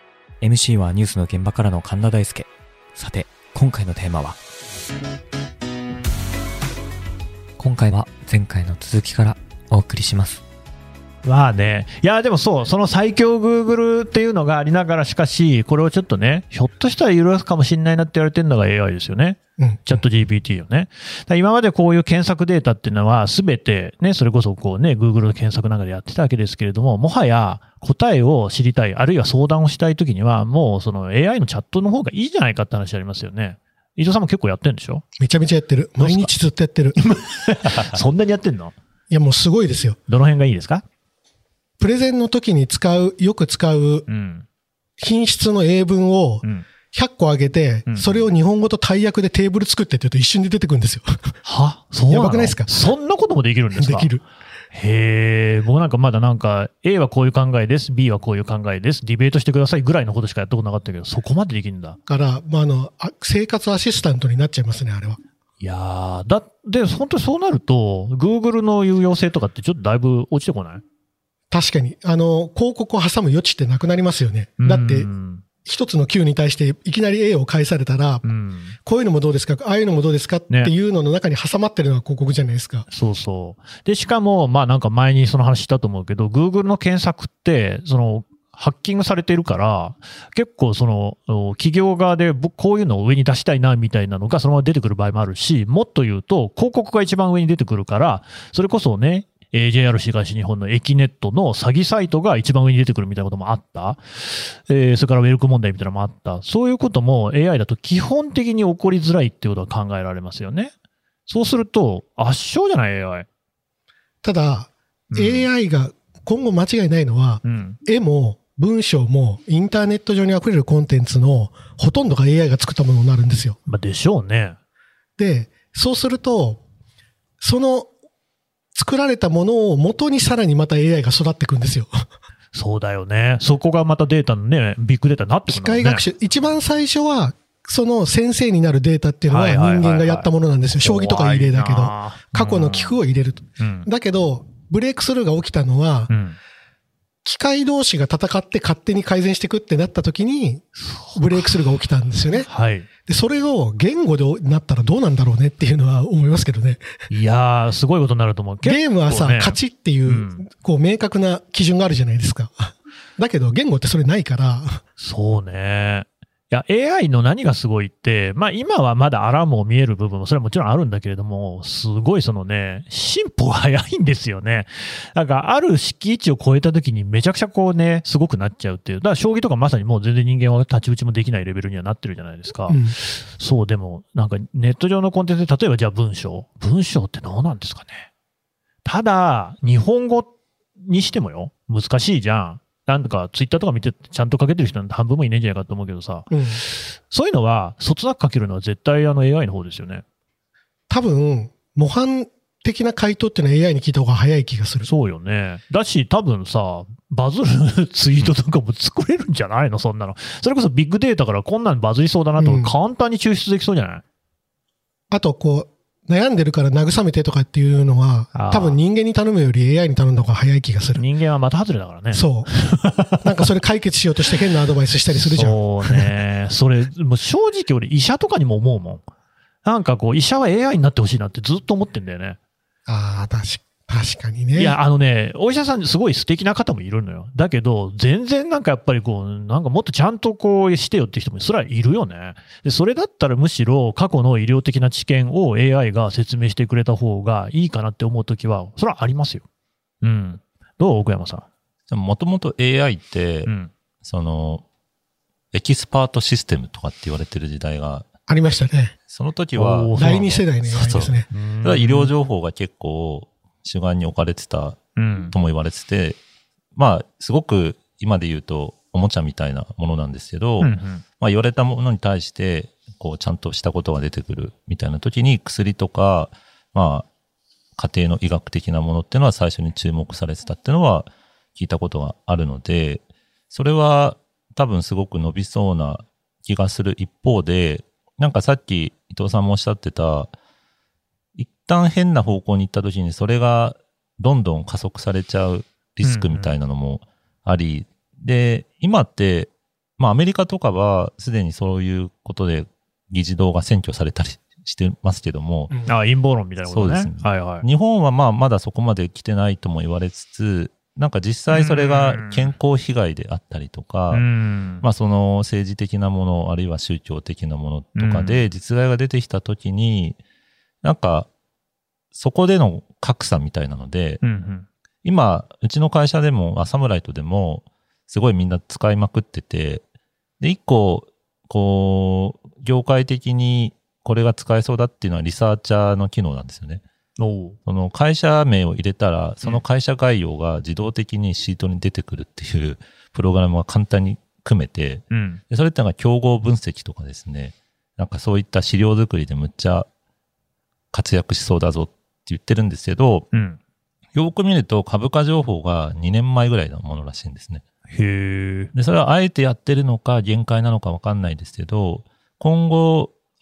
MC はニュースの現場からの神田大輔さて今回のテーマは今回は前回の続きからお送りしますまあね、いやでもそう、その最強 Google っていうのがありながら、しかし、これをちょっとね、ひょっとしたら許すかもしれないなって言われてるのが AI ですよね、うんチャット GPT をね。だから今までこういう検索データっていうのは、すべて、ね、それこそこうね、Google の検索なんかでやってたわけですけれども、もはや答えを知りたい、あるいは相談をしたいときには、もうその AI のチャットの方がいいじゃないかって話ありますよね。伊藤さんも結構やってるんでしょめちゃめちゃやってる。どうっす毎か日ずっとやってる。 そんなにやってんのいや、もうすごいですよ。どの辺がいいですかプレゼンの時に使う、よく使ううん。品質の英文をうん。 100個あげてう、んそれを日本語と大役でテーブル作ってって言うと一瞬で出てくるんですよ。はそうなのやばくないですかそんなこともできるんですでかきる。へえ、僕なんかまだなんか、A はこういう考えです、B はこういう考えです、ディベートしてくださいぐらいのことしかやったことなかったけど、そこまでできるんだ。から、まあ、あの、あ生活アシスタントになっちゃいますね、あれは。いやー、だって、本当にそうなると、Google の有用性とかってちょっとだいぶ落ちてこない確かに。あの、広告を挟む余地ってなくなりますよね。だっうて、ん。一つの Q に対していきなり A を返されたら、うんこういうのもどうですかああいうのもどうですかってねいうのの中に挟まってるのが広告じゃないですか。そうそう。で、しかも、まあなんか前にその話したと思うけど、Google の検索って、その、ハッキングされてるから、結構その、お企業側で僕こういうのを上に出したいなみたいなのがそのまま出てくる場合もあるし、もっと言うと、広告が一番上に出てくるから、それこそね、えー JR 東日本のエキネットの詐欺サイトが一番上に出てくるみたいなこともあった。えーそれからウェルク問題みたいなのもあった。そういうことも AI だと基本的に起こりづらいっていうことが考えられますよね。そうすると、圧勝じゃない AI。ただ、うん AI が今後間違いないのは、うん。絵も文章もインターネット上に溢れるコンテンツのほとんどが AI が作ったものになるんですよ。まあ、でしょうね。で、そうすると、その作られたものを元にさらにまた AI が育っていくんですよ。そうだよね。そこがまたデータのね、ビッグデータになってく機るんだもん械ね学習、一番最初は、その先生になるデータっていうのははい人はいはいはい間がやったものなんですよ。将棋とかいい例だけ怖いど、なあ過去の寄付を入れると。うん。だけど、ブレイクスルーが起きたのはう、ん。機械同士が戦って勝手に改善していくってなった時に、ブレイクスルーが起きたんですよね。はい。で、それを言語でなったらどうなんだろうねっていうのは思いますけどね。いやー、すごいことになると思う。ゲームはさ、結構ね勝ちっていう、うんこう、明確な基準があるじゃないですか。 だけど、言語ってそれないから、そうね。いや、AI の何がすごいって、まあ今はまだアラームを見える部分も、それはもちろんあるんだけれども、すごいそのね、進歩が早いんですよね。なんかある敷地を超えた時にめちゃくちゃこうね、すごくなっちゃうっていう。だから将棋とかまさにもう全然人間は立ち打ちもできないレベルにはなってるじゃないですか。うんそう、でも、なんかネット上のコンテンツで、例えばじゃあ文章。文章ってどうなんですかね。ただ、日本語にしてもよ、難しいじゃん。なんとか、ツイッターとか見て、ちゃんと書けてる人なんて半分もいないんじゃないかと思うけどさ、うんそういうのは、そつなく書けるのは絶対あの AI の方ですよね。多分、模範的な回答っていうのは AI に聞いた方が早い気がする。そうよね。だし、多分さ、バズるツイートとかも作れるんじゃないのそんなの。それこそビッグデータからこんなんバズりそうだなとうん、簡単に抽出できそうじゃない、あと、こう、悩んでるから慰めてとかっていうのはあー、多分人間に頼むより AI に頼んだ方が早い気がする。人間はまた外れだからね。そう。なんかそれ解決しようとして変なアドバイスしたりするじゃん。そうね。それ、もう正直俺医者とかにも思うもん。なんかこう、医者は AI になってほしいなってずっと思ってんだよね。ああ、確か確かにね。いや、あのね、お医者さんすごい素敵な方もいるのよ。だけど、全然なんかやっぱりこう、なんかもっとちゃんとこうしてよって人もすらいるよね。で、それだったらむしろ過去の医療的な知見を AI が説明してくれた方がいいかなって思うときは、それはありますよ。うん。どう奥山さでももともと AI って、ん。うん。その、エキスパートシステムとかって言われてる時代が、ありましたね。その時はお、ーそうな第んだ二世代の AI そうですね。ただ医療情報が結構主眼に置かれてたうんと。も言われてて、まあ、すごく今で言うと、おもちゃみたいなものなんですけど、うんうんまあ、言われたものに対して、こう、ちゃんとしたことが出てくるみたいな時に、薬とか、まあ、家庭の医学的なものっていうのは最初に注目されてたっていうのは聞いたことがあるので、それは多分すごく伸びそうな気がする一方で、なんかさっき伊藤さんもおっしゃってた、旦変な方向に行った時にそれがどんどん加速されちゃうリスクみたいなのもあり、で今って、まあ、アメリカとかはすでにそういうことで議事堂が占拠されたりしてますけども、あ陰謀論みたいなことね。そうですねはいはい。日本はまあまだそこまで来てないとも言われつつ、なんか実際それが健康被害であったりとか、うんまあその政治的なもの、あるいは宗教的なものとかで実害が出てきたときに、なんかそこでの格差みたいなので、うんうん今、うちの会社でも、あサムライトでも、すごいみんな使いまくってて、で、一個、こう、業界的にこれが使えそうだっていうのはリサーチャーの機能なんですよね。おうその会社名を入れたら、その会社概要が自動的にシートに出てくるっていう プログラムが簡単に組めて、うんでそれってなんか競合分析とかですね、なんかそういった資料作りでむっちゃ活躍しそうだぞって言ってるんですけど、うんよく見ると株価情報が2年前ぐらいのものらしいんですね。へえ。で、それはあえてやってるのか限界なのかわかんないですけど、今後、